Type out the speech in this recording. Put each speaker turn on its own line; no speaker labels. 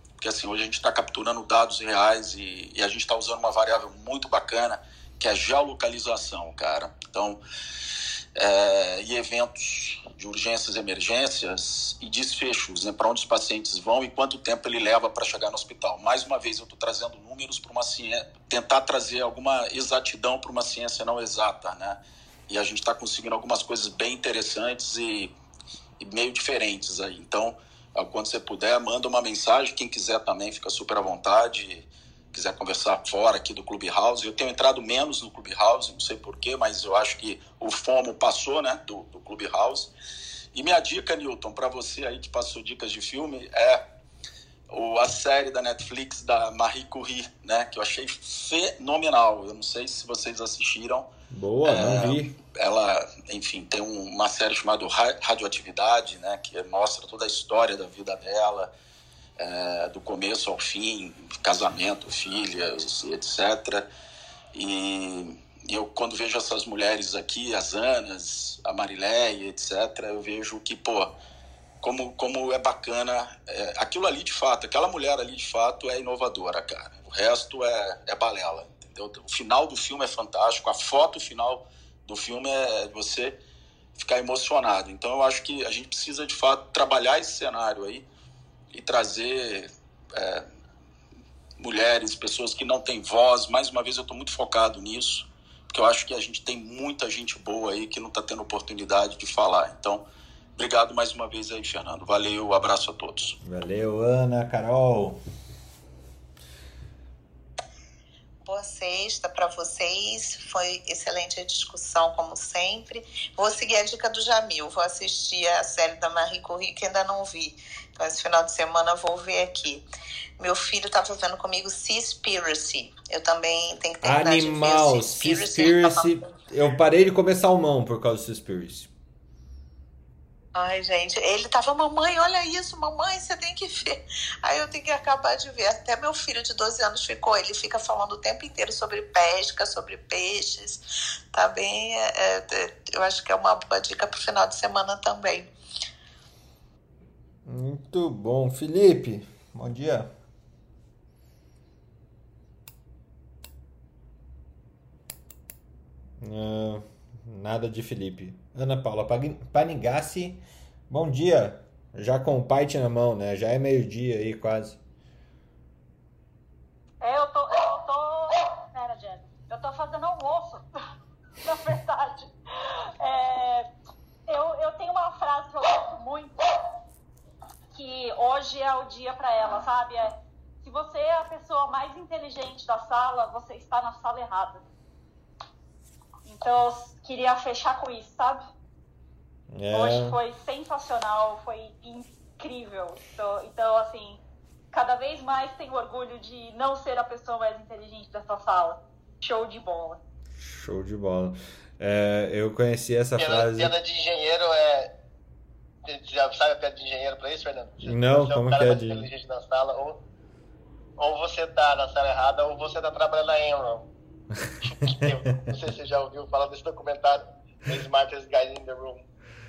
porque assim, hoje a gente está capturando dados reais e, e a gente está usando uma variável muito bacana, que é geolocalização, cara. Então, é, e eventos de urgências, emergências e desfechos, né, para onde os pacientes vão e quanto tempo ele leva para chegar no hospital. Mais uma vez, eu estou trazendo números para uma ciência, tentar trazer alguma exatidão para uma ciência não exata, né? E a gente está conseguindo algumas coisas bem interessantes e, e meio diferentes aí. Então, quando você puder, manda uma mensagem. Quem quiser também, fica super à vontade. Quiser conversar fora aqui do Clubhouse. Eu tenho entrado menos no Clubhouse, não sei porquê, mas eu acho que o FOMO passou, né, do, do Clubhouse. E minha dica, Newton, para você aí que passou dicas de filme, é o, a série da Netflix da Marie Curie, né, que eu achei fenomenal. Eu não sei se vocês assistiram.
Boa, é, não vi.
Ela, enfim, tem uma série chamada Radioatividade, né, que mostra toda a história da vida dela, é, do começo ao fim, casamento, filhas, etc. E eu, quando vejo essas mulheres aqui, as Anas, a Marileia, etc., eu vejo que, pô, como, como é bacana. É, aquilo ali, de fato, aquela mulher ali, de fato, é inovadora, cara. O resto é, é balela. O final do filme é fantástico, a foto final do filme é você ficar emocionado. Então eu acho que a gente precisa de fato trabalhar esse cenário aí e trazer é, mulheres, pessoas que não têm voz. Mais uma vez eu estou muito focado nisso, porque eu acho que a gente tem muita gente boa aí que não está tendo oportunidade de falar. Então obrigado mais uma vez aí, Fernando. Valeu, abraço a todos.
Valeu, Ana, Carol.
Boa sexta para vocês. Foi excelente a discussão, como sempre. Vou seguir a dica do Jamil. Vou assistir a série da Marie Curie, que ainda não vi. Então, esse final de semana vou ver aqui. Meu filho estava vendo comigo Seaspiracy. Eu também tenho que terminar
Animal,
de ver
Seaspiracy. Eu parei de comer salmão por causa do Seaspiracy.
Ai, gente, ele tava, mamãe, olha isso, mamãe, você tem que ver. Aí eu tenho que acabar de ver. Até meu filho de 12 anos ficou, ele fica falando o tempo inteiro sobre pesca, sobre peixes. Tá bem, é, é, eu acho que é uma boa dica pro final de semana também.
Muito bom. Felipe, bom dia. Uh, nada de Felipe. Ana Paula Panigassi, bom dia. Já com o Python na mão, né? Já é meio-dia aí quase.
É, eu tô. Eu tô. Pera, Jen. Eu tô fazendo almoço, na verdade. É, eu, eu tenho uma frase que eu gosto muito, que hoje é o dia para ela, sabe? É, se você é a pessoa mais inteligente da sala, você está na sala errada. Então, eu queria fechar com isso, sabe? É. Hoje foi sensacional, foi incrível. Então, então, assim, cada vez mais tenho orgulho de não ser a pessoa mais inteligente dessa sala. Show de bola.
Show de bola. É, eu conheci essa piada, frase.
Piada de engenheiro é. Já sabe a piada de engenheiro pra isso, Fernando?
Não, como é que é de.
inteligente na sala, ou, ou você tá na sala errada, ou você tá trabalhando na Enron não sei se você já ouviu falar desse documentário, The Smartest Guys in the Room.